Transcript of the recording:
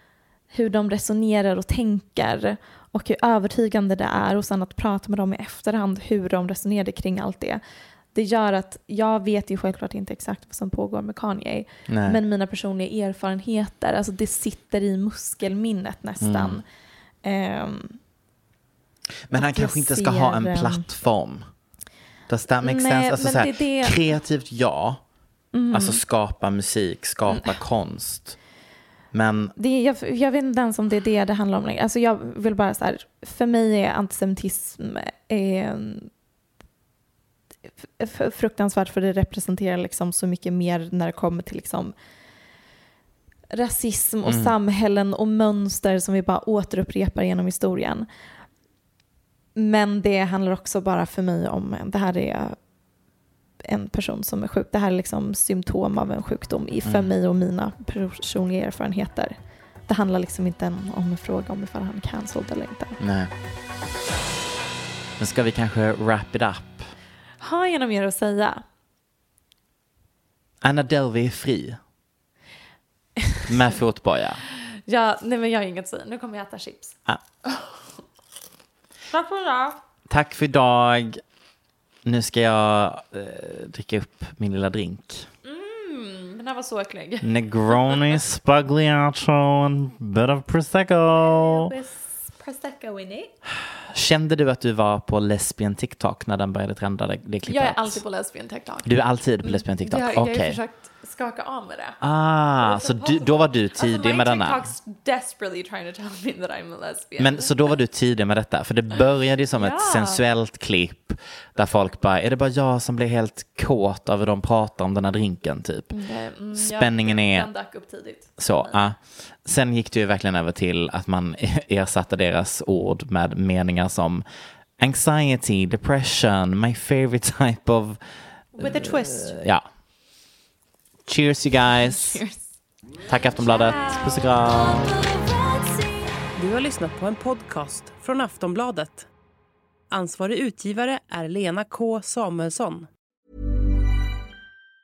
hur de resonerar och tänker och hur övertygande det är och sen att prata med dem i efterhand hur de resonerade kring allt det. Det gör att jag vet ju självklart inte exakt vad som pågår med Kanye Nej. men mina personliga erfarenheter, alltså det sitter i muskelminnet nästan. Ehm, Men Att han jag kanske inte ska ser, ha en ehm, plattform. Does that make Nej, sense? Alltså, men så här, det Mm. är det- Kreativt ja, alltså skapa musik, skapa Mm. konst. Men det, jag, jag vet inte ens om det är det det handlar om längre. Alltså jag vill bara så här, för mig är antisemitism en- f- fruktansvärt för det representerar liksom så mycket mer när det kommer till liksom rasism och samhällen och mönster som vi bara återupprepar genom historien. Men det handlar också bara för mig om, det här är en person som är sjuk. Det här är liksom symptom av en sjukdom i- för mig och mina personliga erfarenheter. Det handlar liksom inte en- om en fråga om ifall han är cancelled eller inte. nej. Men ska vi kanske wrap it up? Har jag något mer att säga? Anna Delvey är fri. Med fotboja. Ja, nej men jag har inget att säga. Nu kommer jag äta chips. Ah. Tack för idag. Tack för idag. Nu ska jag eh, dricka upp min lilla drink. Mm, Den här var så äcklig. Negroni, spagliato, and bit of prosecco. Prosecco in it. Kände du att du var på lesbian TikTok när den började trenda det, det klippet? Jag är alltid på lesbian TikTok. Du är alltid på lesbian TikTok? Jag, jag har Okej. ju försökt skaka av mig det. Ah, så du, då var du tidig alltså, my med denna? TikTok's desperately trying to tell me that I'm a lesbian. Men så då var du tidig med detta? För det började ju som ett sensuellt klipp där folk bara, är det bara jag som blir helt kåt av hur de pratar om den här drinken typ? Mm, Spänningen jag, är- Den dök upp tidigt. Så, ja. Sen gick det ju verkligen över till att man ersatte deras ord med meningar som anxiety, depression, my favorite type of, eh, With a twist. ja. Cheers you guys. Tack Aftonbladet. Puss och kram. Du har lyssnat på en podcast från Aftonbladet. Ansvarig utgivare är Lena K Samuelsson.